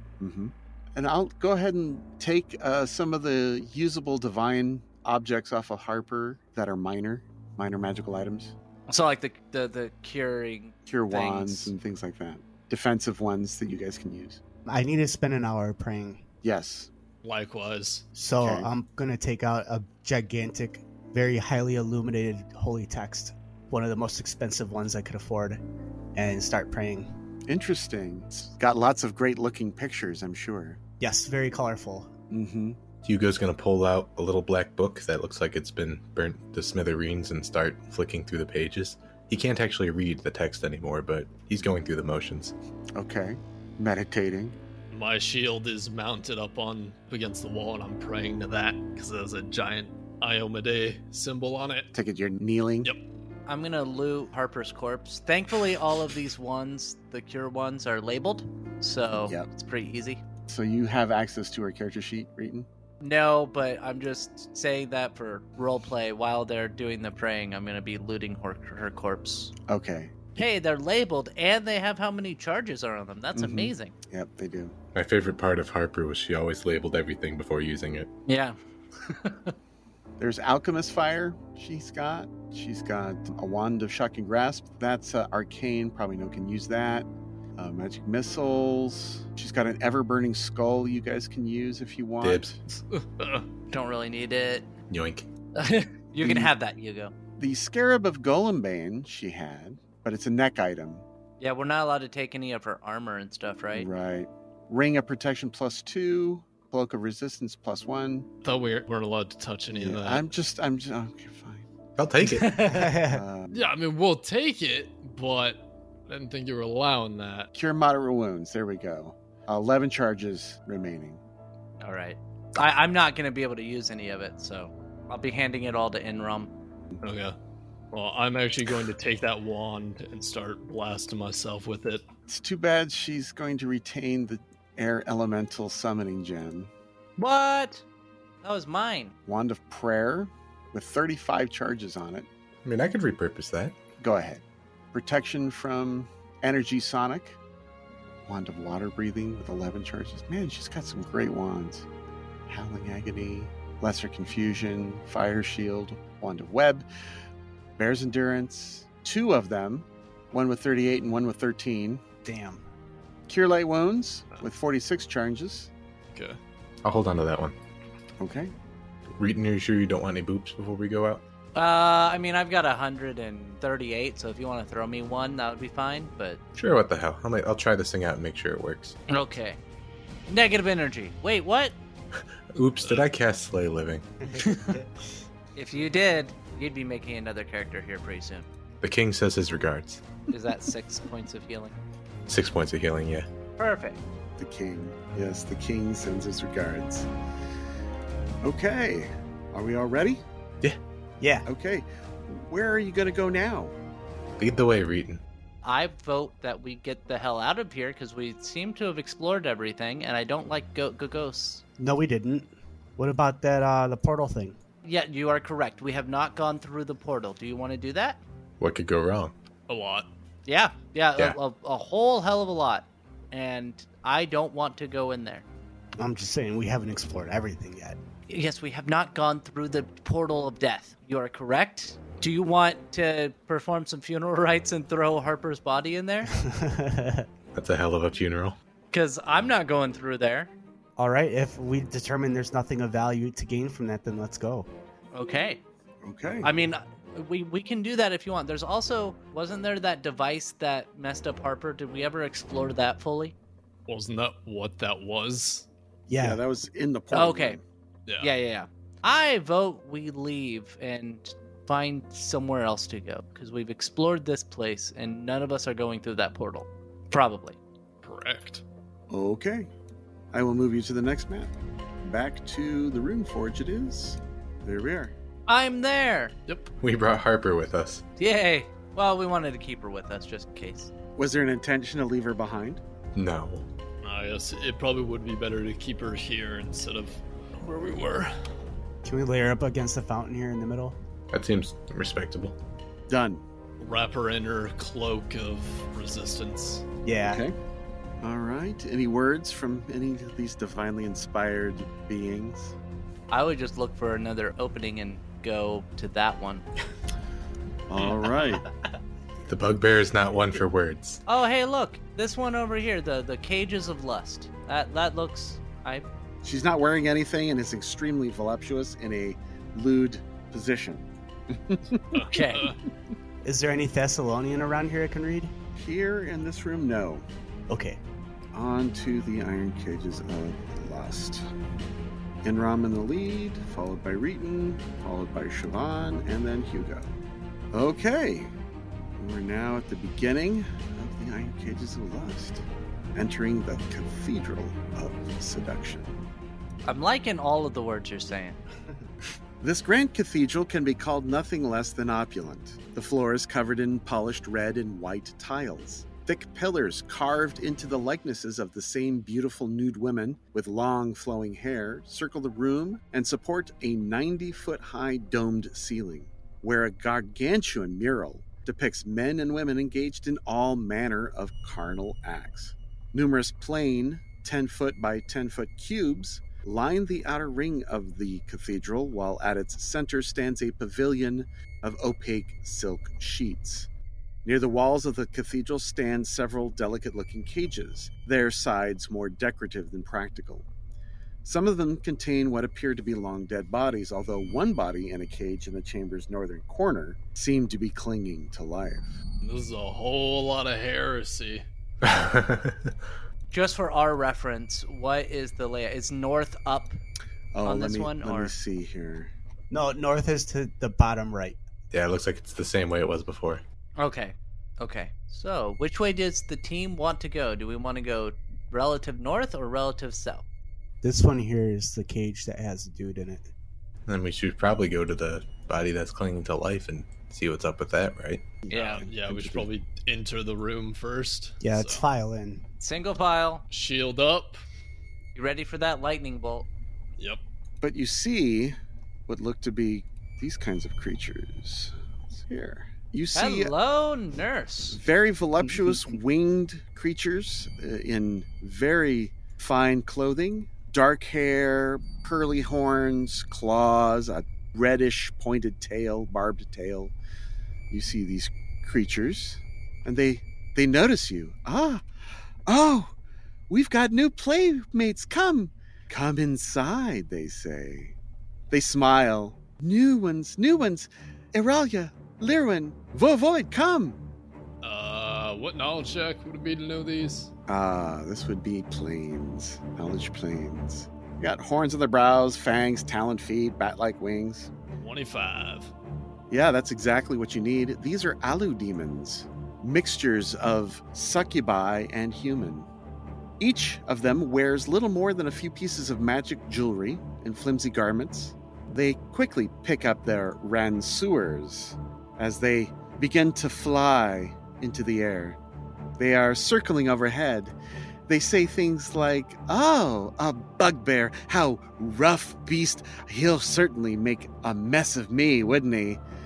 Mm-hmm. And I'll go ahead and take uh, some of the usable divine objects off of Harper that are minor, minor magical items. So like the the, the curing. cure wands things. and things like that. Defensive ones that you guys can use. I need to spend an hour praying. Yes. Likewise. So Okay. I'm going to take out a gigantic, very highly illuminated holy text, one of the most expensive ones I could afford, and start praying. Interesting. It's got lots of great looking pictures, I'm sure. Yes, very colorful. Mm-hmm. Hugo's gonna pull out a little black book that looks like it's been burnt to smithereens and start flicking through the pages. He can't actually read the text anymore, but he's going through the motions. Okay. Meditating. My shield is mounted up on against the wall, and I'm praying to that because there's a giant Iomade symbol on it. Take it you're kneeling. Yep. I'm gonna loot Harper's corpse. Thankfully, all of these ones, the cure ones, are labeled, so Yep. it's pretty easy. So you have access to her character sheet, Reeton? No, but I'm just saying that for roleplay. While they're doing the praying, I'm gonna be looting her, her corpse. Okay. Hey, they're labeled and they have how many charges are on them. That's Mhm. amazing. Yep, they do. My favorite part of Harper was she always labeled everything before using it. Yeah. There's Alchemist Fire she's got. She's got a Wand of Shocking Grasp. That's uh, arcane. Probably no one can use that. Uh, magic Missiles. She's got an Ever Burning Skull you guys can use if you want. Dibs. Don't really need it. Yoink. you can have that, Hugo. The Scarab of Golembane she had, but it's a neck item. Yeah, we're not allowed to take any of her armor and stuff, right? Right. Ring of Protection plus two, Cloak of Resistance plus one. Thought we weren't allowed to touch any of Yeah, that. I'm just, I'm just, okay, fine. I'll take it. Um, Yeah, I mean we'll take it, but I didn't think you were allowing that. Cure moderate wounds. There we go. 11 charges remaining. all right. I, I'm not going to be able to use any of it, so I'll be handing it all to Enrom. Okay. Well, I'm actually going to take that wand and start blasting myself with it. It's too bad she's going to retain the Air Elemental Summoning Gem. What? That was mine. Wand of Prayer with 35 charges on it. I mean, I could repurpose that. Go ahead. Protection from Energy Sonic. Wand of Water Breathing with 11 charges. Man, she's got some great wands. Howling Agony, Lesser Confusion, Fire Shield, Wand of Web, Bear's Endurance. Two of them, one with 38 and one with 13. Damn. Cure Light Wounds with 46 charges. Okay. I'll hold on to that one. Okay. Reeton, are you sure you don't want any boops before we go out? Uh, I mean, I've got 138, so if you want to throw me one, that would be fine. But Sure, what the hell? I'll, I'll try this thing out and make sure it works. okay. Negative energy. Wait, what? Oops, did I cast Slay Living? If you did, you'd be making another character here pretty soon. The king says his regards. Is that six points of healing? Six points of healing, yeah. Perfect. The king. Yes, the king sends his regards. Okay. Are we all ready? yeah. Okay. Where are you going to go now? Lead the way, Reeton. I vote that we get the hell out of here because we seem to have explored everything, and I don't like go- go- ghosts. No, we didn't. What about that uh the portal thing? Yeah, you are correct. We have not gone through the portal. Do you want to do that? What could go wrong? A lot. Yeah, yeah, Yeah. A, a, a whole hell of a lot. And I don't want to go in there. I'm just saying we haven't explored everything yet. Yes, we have not gone through the portal of death. You are correct. Do you want to perform some funeral rites and throw Harper's body in there? That's a hell of a funeral. Because I'm not going through there. All right, if we determine there's nothing of value to gain from that, then let's go. Okay. Okay. I mean, we we can do that if you want. There's also wasn't there that device that messed up Harper? Did we ever explore that fully? Wasn't that what that was? yeah. Yeah, that was in the portal. Okay. room. Yeah. Yeah, yeah, yeah. I vote we leave and find somewhere else to go because we've explored this place and none of us are going through that portal. Probably. Correct. Okay. I will move you to the next map. Back to the rune forge it is. There we are. I'm there. We brought Harper with us. Yay. Well, we wanted to keep her with us just in case. Was there an intention to leave her behind? No. I guess it probably would be better to keep her here instead of where we were. can we layer up against the fountain here in the middle? That seems respectable. Done. Wrap her in her cloak of resistance. Yeah, Okay. All right. Any words from any of these divinely inspired beings? I would just look for another opening and go to that one. All right. The bugbear is not one for words. Oh, hey, look. This one over here, the the cages of lust. That that looks I She's not wearing anything and is extremely voluptuous in a lewd position. Okay. is there any Thessalonian around here I can read? Here in this room, no. Okay, On to the Iron Cages of Lust. Enram in the lead, followed by Reeton, followed by Siobhan, and then Hugo. Okay, we're now at the beginning of the Iron Cages of Lust, entering the Cathedral of Seduction. I'm liking all of the words you're saying. This grand cathedral can be called nothing less than opulent. The floor is covered in polished red and white tiles. Thick pillars carved into the likenesses of the same beautiful nude women with long flowing hair circle the room and support a 90 foot high domed ceiling, where a gargantuan mural depicts men and women engaged in all manner of carnal acts. Numerous plain, 10 foot by 10 foot cubes line the outer ring of the cathedral, while at its center stands a pavilion of opaque silk sheets. Near the walls of the cathedral stand several delicate looking cages, their sides more decorative than practical. Some of them contain what appear to be long dead bodies, although one body in a cage in the chamber's northern corner seemed to be clinging to life. This is a whole lot of heresy. Just for our reference, what is the layout? It's north up. Oh, On let this me, one, let or- me see here. no, north is to the bottom right. yeah, it looks like it's the same way it was before. Okay. Okay. So, which way does the team want to go? Do we want to go relative north or relative south? This one here is the cage that has the dude in it. Then we should probably go to the body that's clinging to life and see what's up with that, right? Yeah. Um, yeah, we should probably enter the room first. Yeah, it's So, file in. Single file. Shield up. You ready for that lightning bolt? Yep. But you see what look to be these kinds of creatures. It's here. You see Hello, nurse. very voluptuous winged creatures uh, in very fine clothing dark hair curly horns claws a reddish pointed tail barbed tail you see these creatures and they they notice you ah oh we've got new playmates come come inside they say they smile new ones new ones Iralia, Lirwin, Vovoid, come! Uh, what knowledge check would it be to know these? Ah, this would be planes. Knowledge planes. You got horns on their brows, fangs, taloned feet, bat like wings. 25. Yeah, that's exactly what you need. These are Alu demons, mixtures of succubi and human. Each of them wears little more than a few pieces of magic jewelry and flimsy garments. They quickly pick up their ransuers as they begin to fly into the air. They are circling overhead. They say things like, Oh, a bugbear, how rough beast. He'll certainly make a mess of me, wouldn't he?